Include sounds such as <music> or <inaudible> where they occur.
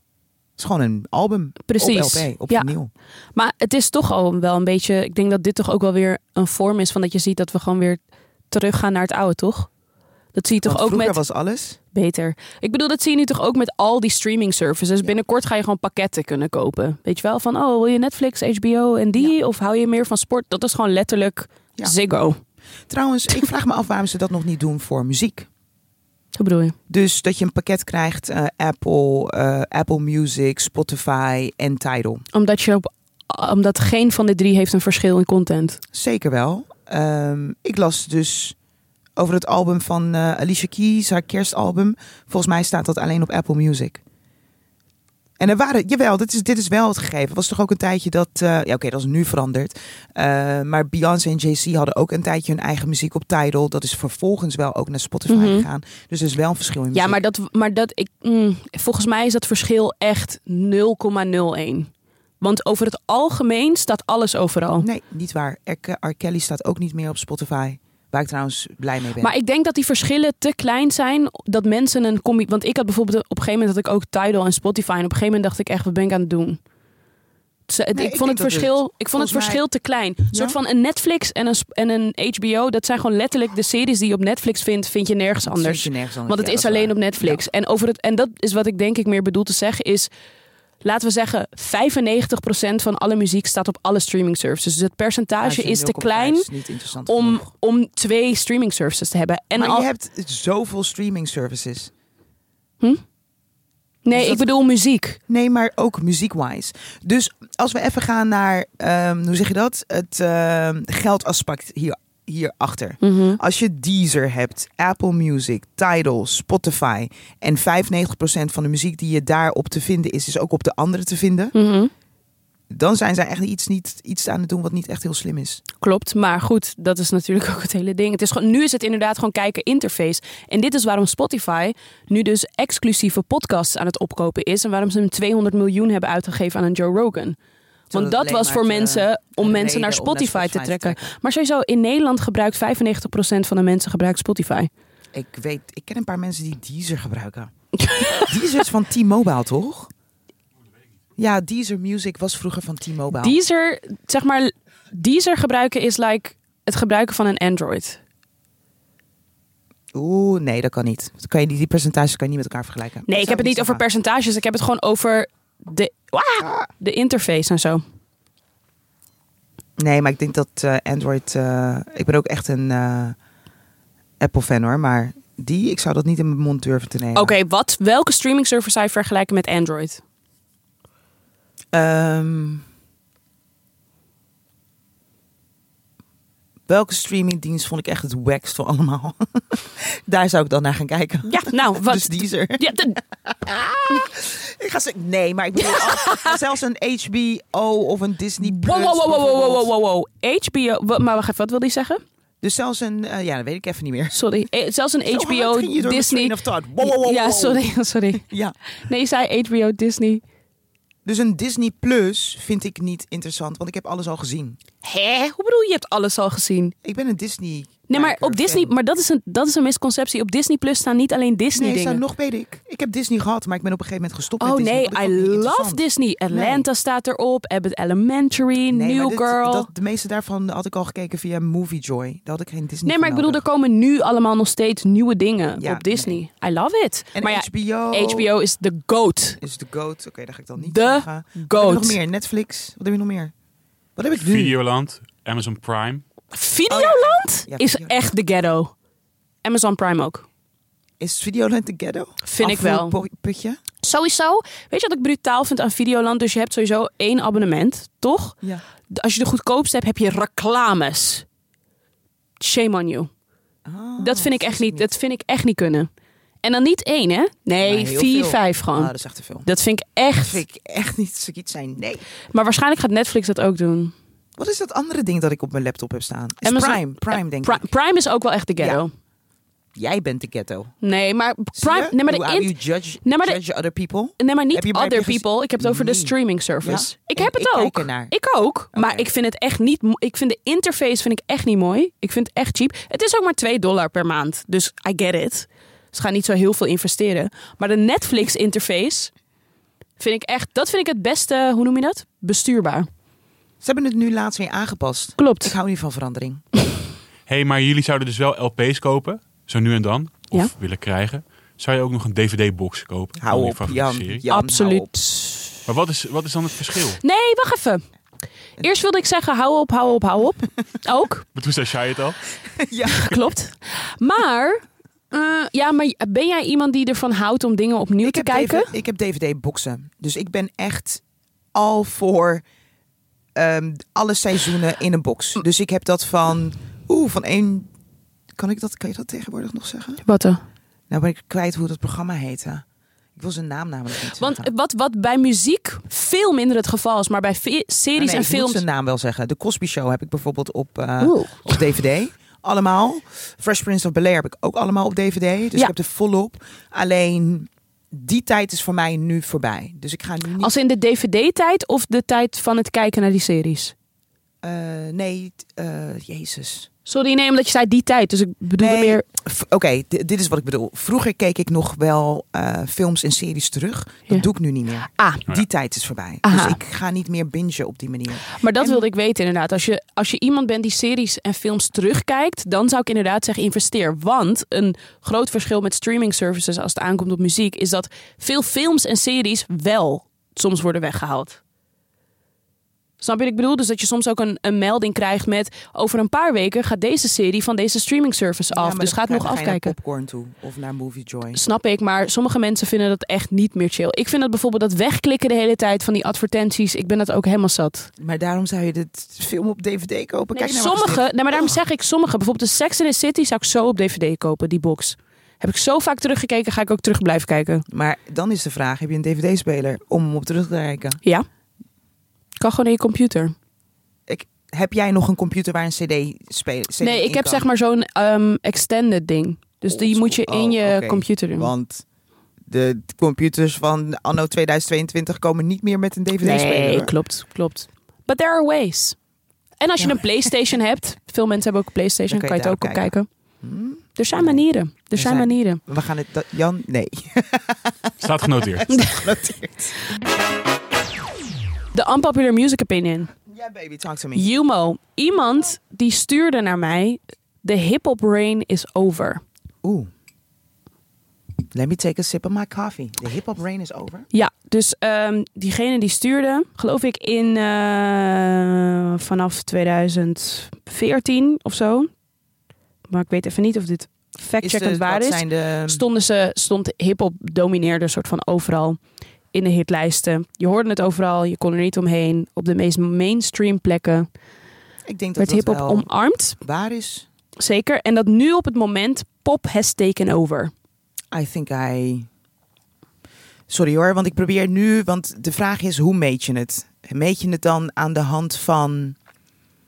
is gewoon een album. Precies. Op LP, op Ja. vinyl. Maar het is toch al wel een beetje. Ik denk dat dit toch ook wel weer een vorm is van dat je ziet dat we gewoon weer teruggaan naar het oude, toch? Dat zie je toch Want ook vroeger met was alles. beter. Ik bedoel, dat zie je nu toch ook met al die streaming services. Binnenkort ga je gewoon pakketten kunnen kopen. Weet je wel? Van oh, wil je Netflix, HBO en die? Of hou je meer van sport? Dat is gewoon letterlijk Ja. Ziggo. Wat Trouwens, ik vraag me af waarom ze dat nog niet doen voor muziek. bedoel je? Dus dat je een pakket krijgt, eh, Apple, eh, Apple Music, Spotify en Tidal. Omdat je op omdat geen van de drie heeft een verschil in content. Zeker wel. Ehm, ik las dus over het album van eh, Alicia Keys, haar kerstalbum. Volgens mij staat dat alleen op Apple Music. En er waren, jawel, dit is, dit is wel het gegeven. Was toch ook een tijdje dat, eh, ja oké, dat is nu veranderd. Eh, maar Beyoncé en Jay-Z hadden ook een tijdje hun eigen muziek op Tidal. Dat is vervolgens wel ook naar Spotify Mhm. gegaan. Dus er is wel een verschil in muziek. Ja, maar dat, maar dat ik, mm, volgens mij is dat verschil echt 0,01. Want over het algemeen staat alles overal. Nee, niet waar. R. R. Kelly staat ook niet meer op Spotify. Waar ik trouwens blij mee ben. Maar ik denk dat die verschillen te klein zijn dat mensen een combi. Want ik had bijvoorbeeld op een gegeven moment had ik ook Tidal en Spotify. En op een gegeven moment dacht ik echt, wat ben ik aan het doen? Ze- het- Nee, ik ik vond denk het dat het- verschil, ik vond het volgens mij- verschil te klein. Een soort van een Netflix en een, sp- en een HBO, dat zijn gewoon letterlijk de series die je op Netflix vindt, vind je nergens Dat vind anders. je nergens anders. Want het Oh, Ja, is dat alleen waar. op Netflix. En, over het, en dat is wat ik denk ik meer bedoel te zeggen is... Laten we zeggen, 95% van alle muziek staat op alle streaming services. Dus het percentage is te 0,5 klein is niet interessant om, genoeg. om twee streaming services te hebben. En maar al, je hebt zoveel streaming services. nee, dus ik dat- bedoel muziek. Nee, maar ook muziekwise. Dus als we even gaan naar, ehm, hoe zeg je dat? Het ehm, geldaspect hier, hierachter. Als je Deezer hebt, Apple Music, Tidal, Spotify... en 95% van de muziek die je daarop te vinden is... is ook op de andere te vinden... Mhm. dan zijn zij echt iets, niet, iets aan het doen wat niet echt heel slim is. Klopt, maar goed, dat is natuurlijk <laughs> ook het hele ding. Het is gewoon, nu is het inderdaad gewoon kijken interface. En dit is waarom Spotify nu dus exclusieve podcasts aan het opkopen is. En waarom ze hem 200 miljoen hebben uitgegeven aan een Joe Rogan. Want Zodat dat alleen was maar voor de- mensen om mensen de naar reden om naar Spotify, te, Spotify te trekken. trekken. Maar sowieso, in Nederland gebruikt 95% van de mensen gebruikt Spotify. Ik weet, ik ken een paar mensen die Deezer gebruiken. <laughs> Deezer is van T-Mobile, toch? Ja, Deezer Music was vroeger van T-Mobile. Deezer, zeg maar, Deezer gebruiken is like het gebruiken van een Android. Oeh, nee, dat kan niet. Dat kan je, die, die percentages kan je niet met elkaar vergelijken. Nee, ik Zou heb het niet over zeggen. Ah. percentages. Ik heb het gewoon over de, Ah, de interface en zo. Nee, maar ik denk dat eh, Android. eh, ik ben ook echt een Apple-fan hoor. Maar die, ik zou dat niet in mijn mond durven te nemen. Oké, wat? Welke streaming service zou je vergelijken met <laughs> Android? Ehm, welke streamingdienst vond ik echt het wackst van allemaal? <laughs> Daar zou ik dan naar gaan kijken. Ja, <laughs> nou, wat? Dus Deezer. Ja, de- Ik ga ze, nee, maar ik bedoel, <laughs> als- zelfs een HBO of een Disney Plus. wow, wow, wow, wow, wow, bijvoorbeeld. wow, wow, wow. HBO, wa- maar wacht even, wat wil die zeggen? Dus zelfs een, eh, ja, dat weet ik even niet meer. <laughs> Sorry, eh, zelfs een Zo hard HBO, ging je door de Disney. train of thought. Wow, wow, wow, ja, wow. sorry, <laughs> sorry. Ja. Nee, je zei HBO, Disney. Dus een Disney Plus vind ik niet interessant, want ik heb alles al gezien. Hé, hoe bedoel je, je hebt alles al gezien? Ik ben een Disney. Nee, maar op kijker, Disney, fan. maar dat is een, dat is een misconceptie. Op Disney Plus staan niet alleen Disney Nee, er staan dingen. nog weet ik. Ik heb Disney gehad, maar ik ben op een gegeven moment gestopt Oh met Disney. nee, want ik I vond het niet love interessant. Disney. Atlanta staat erop, Abbott Elementary, Nee, maar New dit- Girl. Dat, de meeste daarvan had ik al gekeken via Moviejoy. Daar had ik geen Disney nee, maar ik voor bedoel, er nodig. komen nu allemaal nog steeds nieuwe dingen Ja, op Disney. I love it. En maar ja, HBO. HBO is de goat. Is de GOAT. Oké, daar ga ik dan niet De van gaan. Wat heb goat. je nog meer? Netflix? Wat heb je nog meer? Wat heb ik nu? Videoland, Amazon Prime. Videoland Ja, is Videoland. echt de ghetto. Amazon Prime ook. Is Videoland de ghetto? Vind ik wel. Putje? Sowieso, weet je wat ik brutaal vind aan Videoland? Dus je hebt sowieso één abonnement, toch? Ja. De- Als je de goedkoopste hebt, heb je reclames. Shame on you. Ah, dat vind ik echt niet. Dat vind ik echt niet kunnen. En dan niet één, hè? Maar Nee, heel vier, veel. vijf gewoon. Ah, dat is echt te veel. Dat vind ik echt. Dat vind ik echt niet zoiets zijn. Nee. Maar waarschijnlijk gaat Netflix dat ook doen. Wat is dat andere ding dat ik op mijn laptop heb staan? Is Amazon- Prime. Prime, denk Pri- ik. Prime is ook wel echt de ghetto. Jij bent de ghetto. Nee, maar Zie Prime. je? Nee, maar de Hoe int- you judge, Nee, maar de- judge other people? Nee, maar niet Heb je- maar heb other je gezien- people. Ik heb het over de Nee. streaming service. Ja? Ik En heb het ik ook. kijk ernaar. Ik ook. Maar Oké. ik vind het echt niet. mo- Ik vind de interface vind ik echt niet mooi. Ik vind het echt cheap. Het is ook maar 2 dollar per maand. Dus I get it. Ze gaan niet zo heel veel investeren. Maar de Netflix interface vind ik echt. Dat vind ik het beste. Hoe noem je dat? Bestuurbaar. Ze hebben het nu laatst weer aangepast. Klopt. Ik hou niet van verandering. hey, maar jullie zouden dus wel LP's kopen, zo nu en dan, of Ja. willen krijgen. Zou je ook nog een DVD-box kopen? van Hou je op, Jan. favoriete serie? Jan, hou op. Absoluut. Maar wat is, wat is dan het verschil? Nee, wacht even. Eerst wilde ik zeggen, hou op, hou op, hou <laughs> op. Ook. Maar toen zei jij het al. Klopt. Maar, eh, ja, maar ben jij iemand die ervan houdt om dingen opnieuw te heb kijken? DV ik heb DVD-boxen. Dus ik ben echt al voor ehm, alle seizoenen in een box. Dus ik heb dat van... Oeh, van één... Kan, ik dat, kan je dat tegenwoordig nog zeggen? Wat dan? Nou ben ik kwijt hoe dat programma heette. Ik wil zijn naam namelijk niet Want zeggen. wat, wat bij muziek veel minder het geval is, maar bij fi- Ah, series nee, en ik moet films. zijn naam wel zeggen. De Cosby Show heb ik bijvoorbeeld op, eh, Oeh. op DVD. Allemaal. Fresh Prince of Bel-Air heb ik ook allemaal op DVD. Ja. Dus ik heb er volop. Alleen die tijd is voor mij nu voorbij. Dus ik ga nu niet... Als in de DVD-tijd of de tijd van het kijken naar die series? eh, nee, t- eh, jezus. Sorry, nee, omdat je zei die tijd. Dus ik bedoelde Nee, meer. v- Oké, di- dit is wat ik bedoel. Vroeger keek ik nog wel eh, films en series terug. Dat Ja. doe ik nu niet meer. Ah, Die tijd is voorbij. Aha. Dus ik ga niet meer bingen op die manier. maar dat En- wilde ik weten inderdaad. Als je, als je iemand bent die series en films terugkijkt, dan zou ik inderdaad zeggen investeer. Want een groot verschil met streaming services als het aankomt op muziek, is dat veel films en series wel soms worden weggehaald. Snap je wat ik bedoel? Dus dat je soms ook een, een melding krijgt met... over een paar weken gaat deze serie van deze streaming service Ja, af. maar dus dan ga het ga- nog dan ga je afkijken. Naar popcorn toe of naar Movie Joy. Snap ik, maar sommige mensen vinden dat echt niet meer chill. Ik vind dat bijvoorbeeld dat wegklikken de hele tijd van die advertenties... ik ben dat ook helemaal zat. Maar daarom zou je dit film op DVD kopen. Nee, Kijk nou sommige, nee, maar daarom zeg ik sommige. Bijvoorbeeld de Sex in the City zou ik zo op DVD kopen, die box. Heb ik zo vaak teruggekeken, ga ik ook terug blijven kijken. Maar dan is de vraag: heb je een DVD-speler om hem op terug te kijken? Ja. Kan gewoon in je computer. Ik, heb jij nog een computer waar een CD-speler? nee, ik heb zeg maar zo'n ehm, extended ding. Dus die moet je in je computer doen. Oh, Want de computers van anno 2022 komen niet meer met een DVD-speler. Nee, hoor. klopt, klopt. But there are ways. En als je Ja. een <laughs> PlayStation hebt, veel mensen hebben ook een PlayStation, kan, Dan kun je je het ook op daarop kijken. Hmm? Er zijn manieren. Er, zijn, zijn- manieren. We gaan het. dat- Jan, nee. Staat <laughs> genoteerd. De unpopular music opinion. Ja, baby, talk to me. Jumo, iemand die stuurde naar mij: de hip-hop rain is over. Oeh. Let me take a sip of my coffee. The hip-hop rain is over. Ja, dus ehm, diegene die stuurde, geloof ik in eh, vanaf 2014 of zo. Maar ik weet even niet of dit factcheckend de- waar wat is. zijn ehm, de... Stonden ze, stond hip-hop domineerde soort van overal in de hitlijsten. Je hoorde het overal, je kon er niet omheen. Op de meest mainstream plekken ik denk dat werd dat hip-hop wel omarmd. waar is. Zeker. En dat nu op het moment pop has taken over. I think I... Sorry hoor, want ik probeer nu... Want de vraag is, hoe meet je het? Meet je het dan aan de hand van...